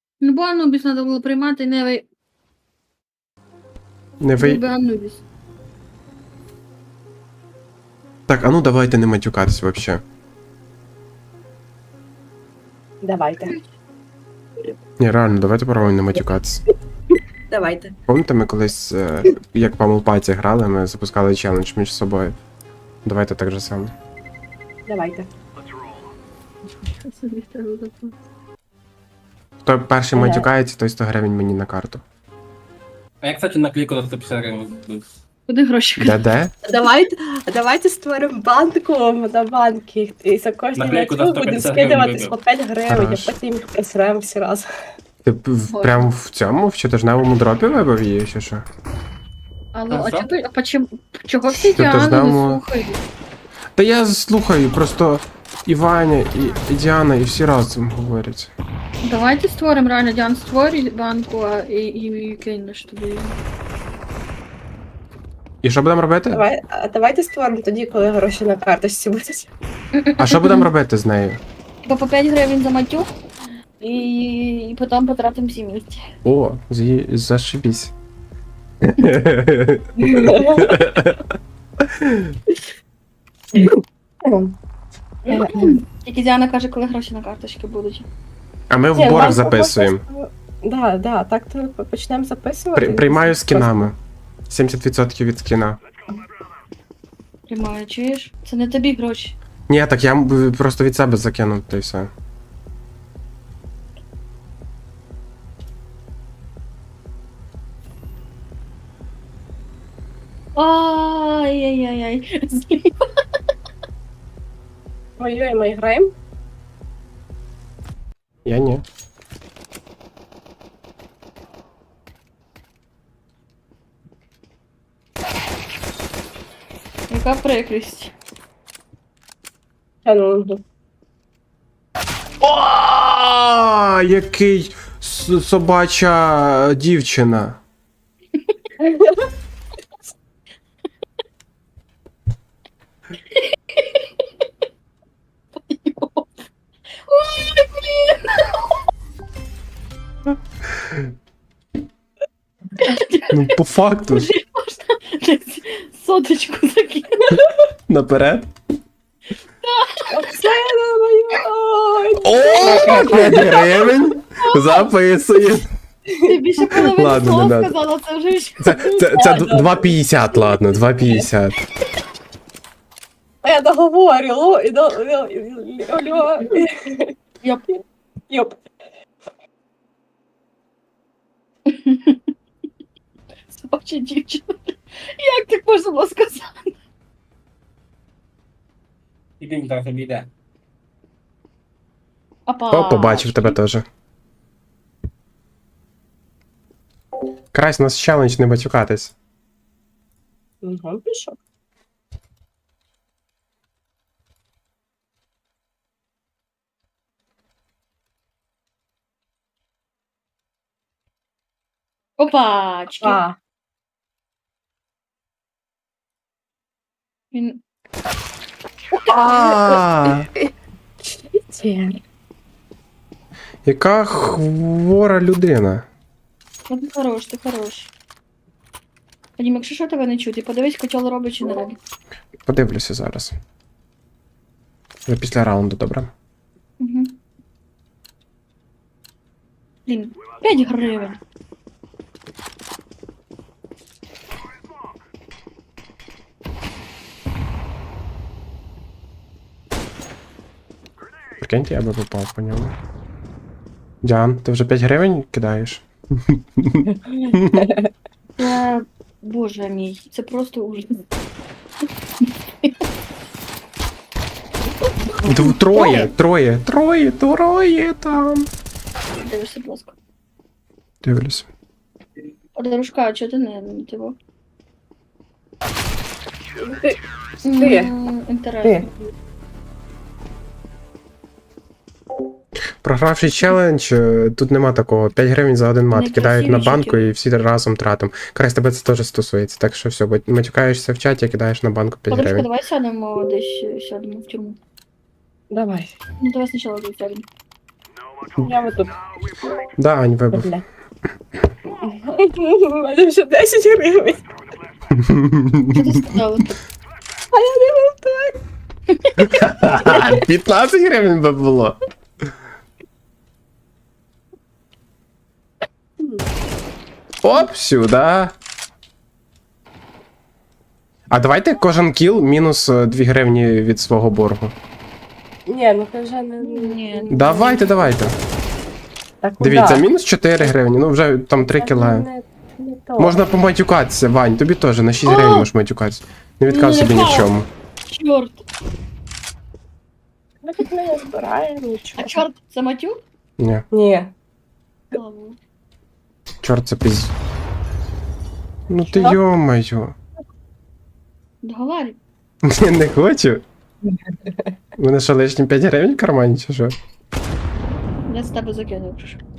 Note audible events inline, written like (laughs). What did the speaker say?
Ну, бо Анубіс треба було приймати, не ви... Не ви. ви Анубіс. Так, а ну давайте не матюкатись вообще. Давайте. Ні, реально, давайте попробуємо не матюкатись. Давайте. Пам'ятаєте, ми колись, е, як Памел Паті грали, ми запускали челендж між собою. Давайте так же само. Давайте. Собі треба було. Хто перший Ага. матюкається, той 100 гривень мені на карту. А я, кстати, наклейку за 150 гривень. Куди гроші? Де де? (laughs) Давайте, давайте створимо банку на банки. І за кожний Наклейку будемо 150 скидуватись по 5 гривень, а потім їх просремо всі разом. Ти б в- Ой. прям в цьому, в чотижневому дропі вибив її, чи що? Алло, а що? чого, а почему, чого всі Що, то Діану не слухають? Та я слухаю, просто і Ваня, і, і Діана, і всі разом говорять. Давайте створимо реально Діан створюй банку, а і, і, і кинеш туди. І що будемо робити? Давай, а давайте створимо тоді, коли гроші на карточці будуть. А що будемо робити з нею? Бо по 5 гривень за матюк, і, і потім потратимо всі місці. О, зі- зашибісь. (laughs) (laughs) Тільки Діана каже, коли гроші на карточки будуть. А ми в Ні, борг нам записуємо. просто- Да, да, так то почнемо записувати. При, приймаю скінами. 70% від скіна. Приймаю, чуєш? Це не тобі гроші. Ні, так я м- просто від себе закинув, та й все. Ай-яй-яй-яй. Ой-ой, ми граємо. Я ні. Яка прикрість. Ну, ну. О, який с- собача дівчина. (laughs) Ну, по факту ж. Можна соточку закинути. Наперед. Оце на моє. О, 5 гривень. Записує. Ти більше половини Ладно, слова не надо. сказала, це вже. Це, це, це 2,50, ладно, 2,50. А я договорю, ло, і до. Йоп. Йоп. Собача дівчина. Як так можна було сказати? І він зараз обійде. Апа. О, побачив тебе теж. Крась, у нас челендж не батюкатись. Угу, пішов. Опачки. А, Він... А, (laughs) яка хвора людина. От Ти хорош, ти хорош. Вадим, якщо що тебе не чути, подивись, котел робить чи не робить. Подивлюся зараз. Вже після раунду, добре. Угу. Блін, 5 гривень. Прикиньте, я би попав по ньому. Діан, ти вже 5 гривень кидаєш? Це, боже мій, це просто ужас. Троє, троє, троє, троє там. Дивишся, будь ласка. Дивлюсь. Подружка, а чого ти не не того? Ти- М, Ти. Інтересно. Програвши челендж, е, тут нема такого. 5 гривень за один мат. Кидають на банку і всі разом тратимо. Крась, тебе це теж стосується. Так що все, матюкаєшся в чаті, кидаєш на банку 5 Подружка, гривень. давай сядемо десь, сядемо в тюрму. Давай. Ну, давай спочатку десь сядемо. Я вот тут. Да, Ань, вибив. Бля. У мене вже 10 гривень. Що ти сказала? А я не вовтаю. 15 гривень би було. Оп, сюди. А давайте кожен кіл мінус 2 гривні від свого боргу. Ні, ну ти вже не... Ні. Давайте, давайте. Так, Дивіться, куда? мінус 4 гривні, ну вже там 3 Це кіла. не- не то. Можна поматюкатися, Вань, тобі теж на 6 О! гривень можеш матюкатися. Не відказ Ну, собі яка? нічому. Чорт. Ми тут не збираємо нічого. А чорт, це матюк? Ні, Ні. Ладно. Чорт це піз. Ну ти йо-моє. Я не хочу. У мене що лишні 5 гривень в кармані, чи що? Я з тебе закину, що.